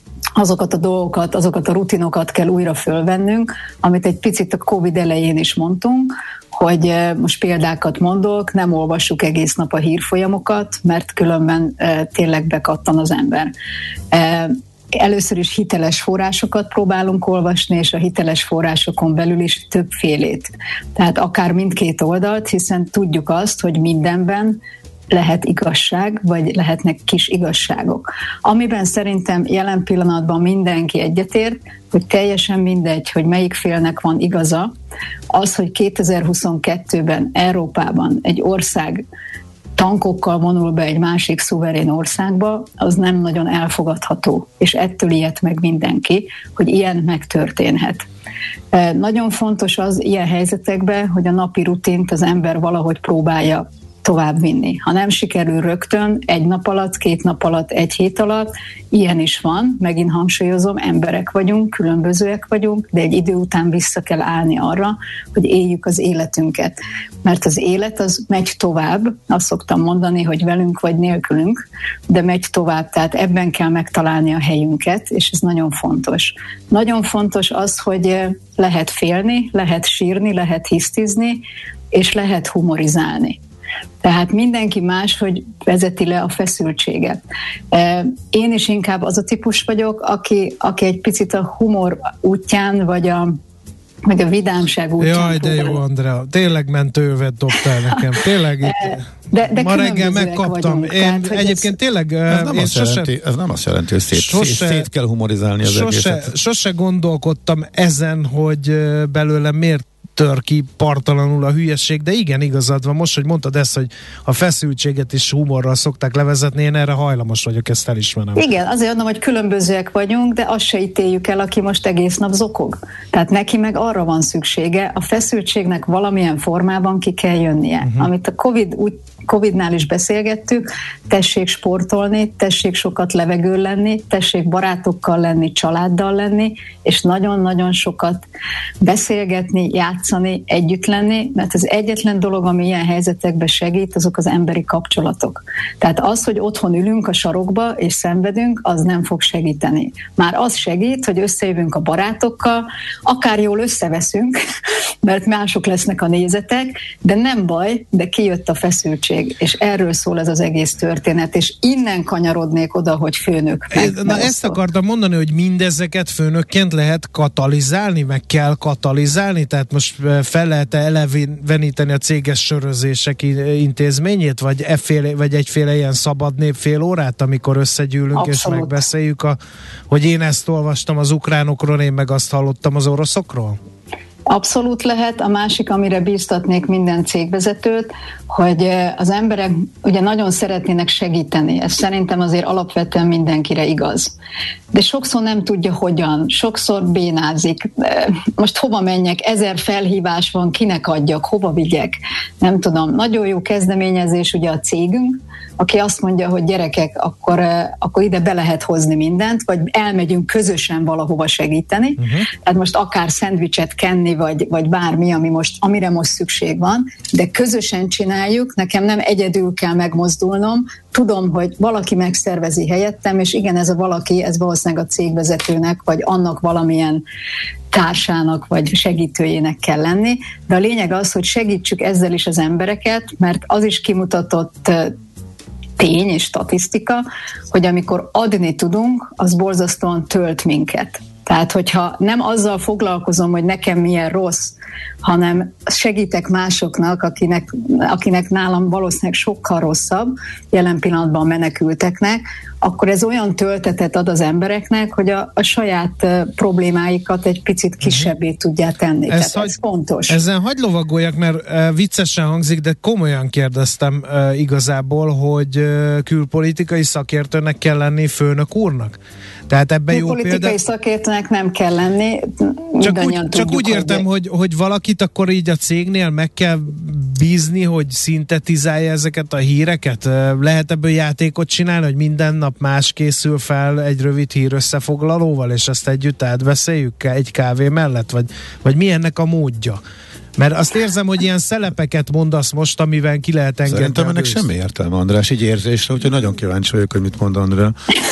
azokat a dolgokat, azokat a rutinokat kell újra fölvennünk, amit egy picit a COVID elején is mondtunk, hogy eh, most példákat mondok, nem olvassuk egész nap a hírfolyamokat, mert különben eh, tényleg bekattan az ember. Eh, először is hiteles forrásokat próbálunk olvasni, és a hiteles forrásokon belül is többfélét. Tehát akár mindkét oldalt, hiszen tudjuk azt, hogy mindenben lehet igazság, vagy lehetnek kis igazságok. Amiben szerintem jelen pillanatban mindenki egyetért, hogy teljesen mindegy, hogy melyik félnek van igaza, az, hogy 2022-ben Európában egy ország tankokkal vonul be egy másik szuverén országba, az nem nagyon elfogadható, és ettől ilyet meg mindenki, hogy ilyen megtörténhet. Nagyon fontos az ilyen helyzetekben, hogy a napi rutint az ember valahogy próbálja továbbvinni. Ha nem sikerül rögtön, egy nap alatt, két nap alatt, egy hét alatt, ilyen is van, megint hangsúlyozom, emberek vagyunk, különbözőek vagyunk, de egy idő után vissza kell állni arra, hogy éljük az életünket. Mert az élet az megy tovább, azt szoktam mondani, hogy velünk vagy nélkülünk, de megy tovább, tehát ebben kell megtalálni a helyünket, és ez nagyon fontos. Nagyon fontos az, hogy lehet félni, lehet sírni, lehet hisztizni, és lehet humorizálni. Tehát mindenki más, hogy vezeti le a feszültséget. Én is inkább az a típus vagyok, aki, aki egy picit a humor útján, vagy a meg a vidámság útján. Jaj, de jó, Andrea. Tényleg mentővet dobtál nekem. Tényleg itt. De, de ma reggel megkaptam. Vagyunk, én tehát, egyébként ez, tényleg... Ez nem, azt sose, jelenti, ez nem azt jelenti, hogy szét, sose, szét kell humorizálni az sose, egészet. Sose gondolkodtam ezen, hogy belőle miért tör ki partalanul a hülyeség, de igen, igazad van. Most, hogy mondtad ezt, hogy a feszültséget is humorral szokták levezetni, én erre hajlamos vagyok, ezt elismerem. Igen, azért mondom, hogy különbözőek vagyunk, de azt se ítéljük el, aki most egész nap zokog. Tehát neki meg arra van szüksége, a feszültségnek valamilyen formában ki kell jönnie. Uh-huh. Amit a COVID úgy Covid-nál is beszélgettük, tessék sportolni, tessék sokat levegő lenni, tessék barátokkal lenni, családdal lenni, és nagyon-nagyon sokat beszélgetni, játszani, együtt lenni, mert az egyetlen dolog, ami ilyen helyzetekben segít, azok az emberi kapcsolatok. Tehát az, hogy otthon ülünk a sarokba és szenvedünk, az nem fog segíteni. Már az segít, hogy összejövünk a barátokkal, akár jól összeveszünk, mert mások lesznek a nézetek, de nem baj, de kijött a feszültség és erről szól ez az egész történet, és innen kanyarodnék oda, hogy főnök. Meg, Na ezt akartam mondani, hogy mindezeket főnökként lehet katalizálni, meg kell katalizálni, tehát most fel lehet eleveníteni a céges sörözések intézményét, vagy, efféle, vagy egyféle ilyen szabad nép fél órát, amikor összegyűlünk Abszolút. és megbeszéljük, a, hogy én ezt olvastam az ukránokról, én meg azt hallottam az oroszokról? Abszolút lehet. A másik, amire bíztatnék minden cégvezetőt, hogy az emberek ugye nagyon szeretnének segíteni. Ez szerintem azért alapvetően mindenkire igaz. De sokszor nem tudja hogyan, sokszor bénázik. Most hova menjek, ezer felhívás van, kinek adjak, hova vigyek, nem tudom. Nagyon jó kezdeményezés ugye a cégünk, aki azt mondja, hogy gyerekek, akkor, akkor ide be lehet hozni mindent, vagy elmegyünk közösen valahova segíteni. Uh-huh. Tehát most akár szendvicset kenni, vagy, vagy bármi, ami most, amire most szükség van, de közösen csináljuk, nekem nem egyedül kell megmozdulnom, tudom, hogy valaki megszervezi helyettem, és igen, ez a valaki, ez valószínűleg a cégvezetőnek, vagy annak valamilyen társának vagy segítőjének kell lenni, de a lényeg az, hogy segítsük ezzel is az embereket, mert az is kimutatott tény és statisztika, hogy amikor adni tudunk, az borzasztóan tölt minket. Tehát, hogyha nem azzal foglalkozom, hogy nekem milyen rossz, hanem segítek másoknak, akinek, akinek nálam valószínűleg sokkal rosszabb, jelen pillanatban menekülteknek, akkor ez olyan töltetet ad az embereknek, hogy a, a saját problémáikat egy picit mhm. kisebbé tudják tenni. Ez, Tehát hagy, ez fontos. Ezen hagy lovagoljak, mert viccesen hangzik, de komolyan kérdeztem igazából, hogy külpolitikai szakértőnek kell lenni főnök úrnak? Tehát ebben jó politikai példa... szakértőnek nem kell lenni. Csak úgy, tudjuk, csak úgy értem, hogy, hogy valakit akkor így a cégnél meg kell bízni, hogy szintetizálja ezeket a híreket? Lehet ebből játékot csinálni, hogy minden nap más készül fel egy rövid hír összefoglalóval, és ezt együtt átbeszéljük egy kávé mellett? Vagy, vagy mi ennek a módja? Mert azt érzem, hogy ilyen szelepeket mondasz most, amivel ki lehet engedni. Szerintem ennek semmi értelme, András, így érzésre, úgyhogy nagyon kíváncsi vagyok, hogy mit mond András.